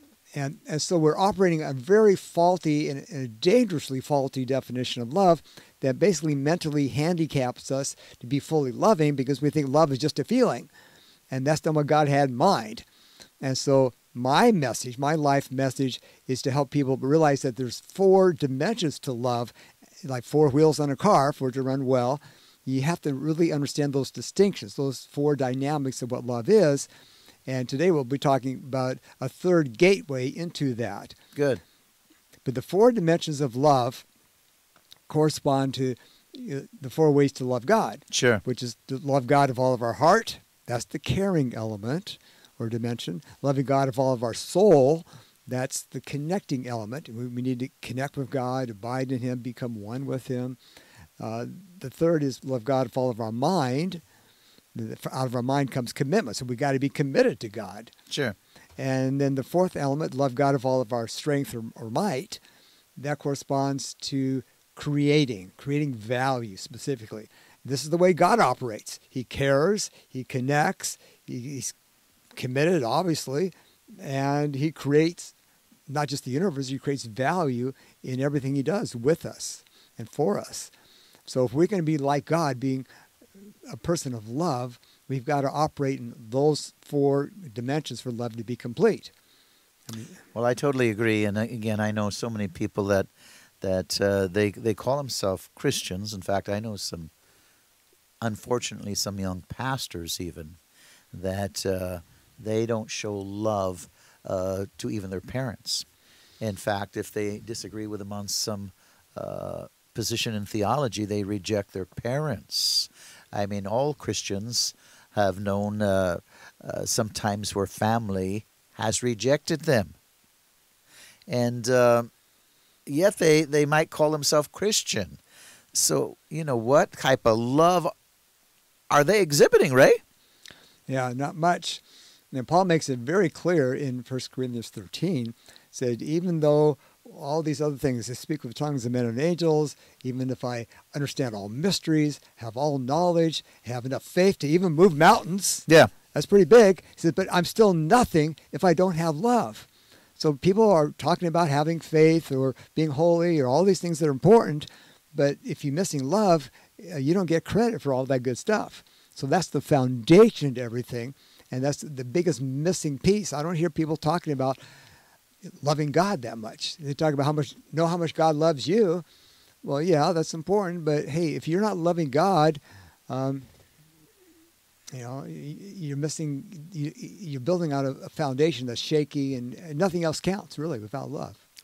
And, and so we're operating a very faulty and a dangerously faulty definition of love that basically mentally handicaps us to be fully loving because we think love is just a feeling. And that's not what God had in mind. And so my message, my life message is to help people realize that there's four dimensions to love, like four wheels on a car for it to run well. You have to really understand those distinctions, those four dynamics of what love is. And today we'll be talking about a third gateway into that. Good. But the four dimensions of love correspond to uh, the four ways to love God, Sure. which is to love God of all of our heart. That's the caring element or dimension. Loving God of all of our soul. That's the connecting element. We, we need to connect with God, abide in Him, become one with Him. Uh, the third is love God with all of our mind. Out of our mind comes commitment. So we got to be committed to God. Sure. And then the fourth element, love God of all of our strength or, or might, that corresponds to creating, creating value specifically. This is the way God operates. He cares, He connects, he, He's committed, obviously, and He creates not just the universe, He creates value in everything He does with us and for us. So if we're going to be like God, being a person of love, we've got to operate in those four dimensions for love to be complete. I mean, Well, I totally agree. And uh, again, I know so many people that that uh, they they call themselves Christians. In fact, I know some, unfortunately, some young pastors even that uh, they don't show love uh, to even their parents. In fact, if they disagree with them on some uh, position in theology, they reject their parents. I mean, all Christians have known uh, uh, some times where family has rejected them. And uh, yet they, they might call themselves Christian. So, you know, what type of love are they exhibiting, Ray? Yeah, not much. And Paul makes it very clear in 1 Corinthians 13, said, even though all these other things, I speak with tongues of men and angels, even if I understand all mysteries, have all knowledge, have enough faith to even move mountains. Yeah. That's pretty big. He said, but I'm still nothing if I don't have love. So people are talking about having faith or being holy or all these things that are important, but if you're missing love, uh, you don't get credit for all that good stuff. So that's the foundation to everything, and that's the biggest missing piece. I don't hear people talking about loving God that much. They talk about how much know how much God loves you. Well, yeah, that's important, but hey, if you're not loving God, um, you know, you're missing. You're building out a foundation that's shaky, and nothing else counts really without love.